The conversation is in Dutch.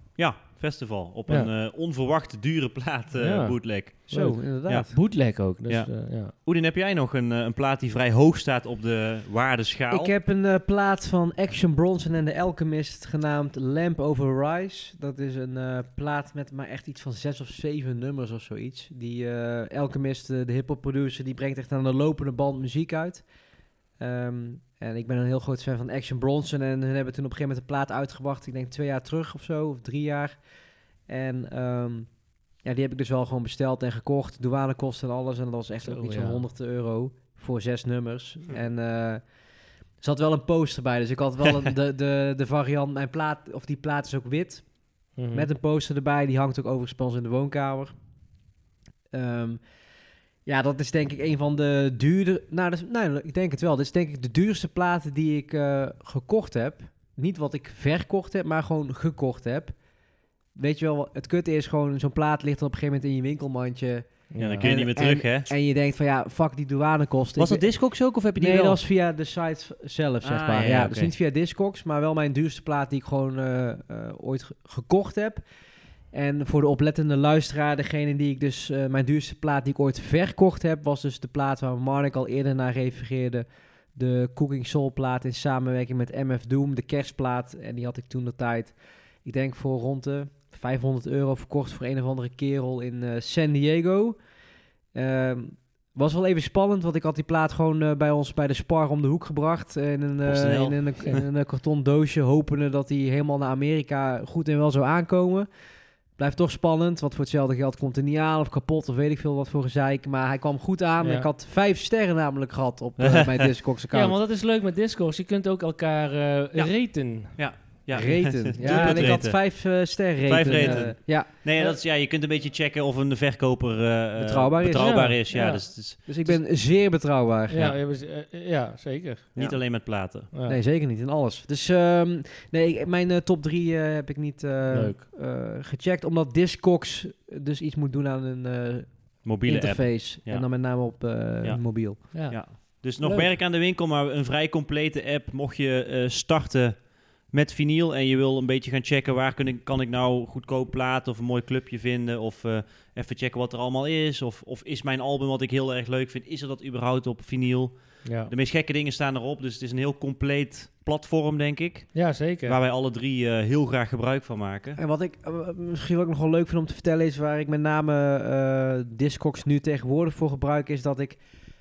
Ja, Festival. Op Ja. een eh, onverwacht dure plaat eh, Ja. bootleg. Zo, Leuk. inderdaad. Bootleg ook. Dus, Ja. ja. ja. Oedin, heb jij nog een, eh, een plaat die vrij hoog staat op de waardeschaal? Ik heb een eh, plaat van Action Bronson en de Alchemist genaamd Lamp Over Rise. Dat is een eh, plaat met maar echt iets van zes of zeven nummers of zoiets. Die eh Alchemist, eh, de hip-hop producer, die brengt echt aan de lopende band muziek uit. Ehm, en ik ben een heel groot fan van Action Bronson. En hun hebben toen op een gegeven moment een plaat uitgebracht. Ik denk twee jaar terug of zo, of drie jaar. En ehm, ja, die heb ik dus wel gewoon besteld en gekocht. Douanekosten en alles. En dat was echt Zo, ook iets ja. Hm. van 100 euro voor zes nummers. En eh, er zat wel een poster bij. Dus ik had wel een- de, de, de variant, mijn plaat, of die plaat is ook wit. Mhm. Met een poster erbij, die hangt ook overigens bij ons in de woonkamer. Ehm, ja, dat is denk ik een van de duurder... Nou, dat is, nou, ik denk het wel. Dit is denk ik de duurste platen die ik eh, gekocht heb. Niet wat ik verkocht heb, maar gewoon gekocht heb. Weet je wel, het kutte is gewoon... Zo'n plaat ligt dan op een gegeven moment in je winkelmandje. Ja, dan kun je En- niet meer terug, hè? En je denkt van ja, fuck die douanekosten. Was Ik- dat Discogs ook of heb je die Nee, wel? dat was via de site v- zelf, zeg Ah, maar. ja, Ja, oké. Dus niet via Discogs, maar wel mijn duurste plaat die ik gewoon eh, eh, ooit ge- gekocht heb. En voor de oplettende luisteraar, degene die ik dus... eh, mijn duurste plaat die ik ooit verkocht heb, was dus de plaat waar Marnik al eerder naar refereerde. De Cooking Soul plaat in samenwerking met MF Doom, de kerstplaat. En die had ik toen de tijd, ik denk voor rond de 500 euro verkocht voor een of andere kerel in eh, San Diego. Ehm, was wel even spannend, want ik had die plaat gewoon eh, bij ons bij de Spar om de hoek gebracht. eh, In een, eh, PostNL. in een, in een, eh, karton doosje, hopende dat die helemaal naar Amerika goed en wel zou aankomen. Blijft toch spannend, want voor hetzelfde geld komt hij niet aan of kapot of weet ik veel wat voor gezeik. Maar hij kwam goed aan. Ja. Ik had vijf sterren namelijk gehad op eh, mijn Discogs account. Ja, want dat is leuk met Discogs. Je kunt ook elkaar eh Ja. reten. Ja. Reten. Ja, Doelpunt en ik had reten. vijf eh sterren reten. Vijf reten. eh, ja, Nee, dat is, ja, je kunt een beetje checken of een verkoper eh, eh, Betrouwbaar is, betrouwbaar ja. is. Ja, Ja. Dus, het is dus ik ben zeer betrouwbaar. Ja, ja. eh, ja, zeker. niet alleen met platen. Ja. Nee, zeker niet in alles. Dus ehm, nee, ik- mijn eh, top drie eh, heb ik niet eh, Leuk. eh, gecheckt, omdat Discogs dus iets moet doen aan een eh, Mobiele app. interface. Ja. En dan met name op eh, Ja. mobiel. Ja. Ja. Dus nog Leuk. werk aan de winkel, maar een vrij complete app. Mocht je eh, starten met vinyl en je wil een beetje gaan checken waar kun ik, kan ik nou goedkoop platen of een mooi clubje vinden. Of eh, even checken wat er allemaal is. Of, of is mijn album wat ik heel erg leuk vind, is er dat überhaupt op vinyl? Ja. De meest gekke dingen staan erop, dus het is een heel compleet platform, denk ik. ja, zeker. Waar wij alle drie eh, heel graag gebruik van maken. En wat ik eh, misschien ook nog wel leuk vind om te vertellen is waar ik met name eh Discogs nu tegenwoordig voor gebruik is dat ik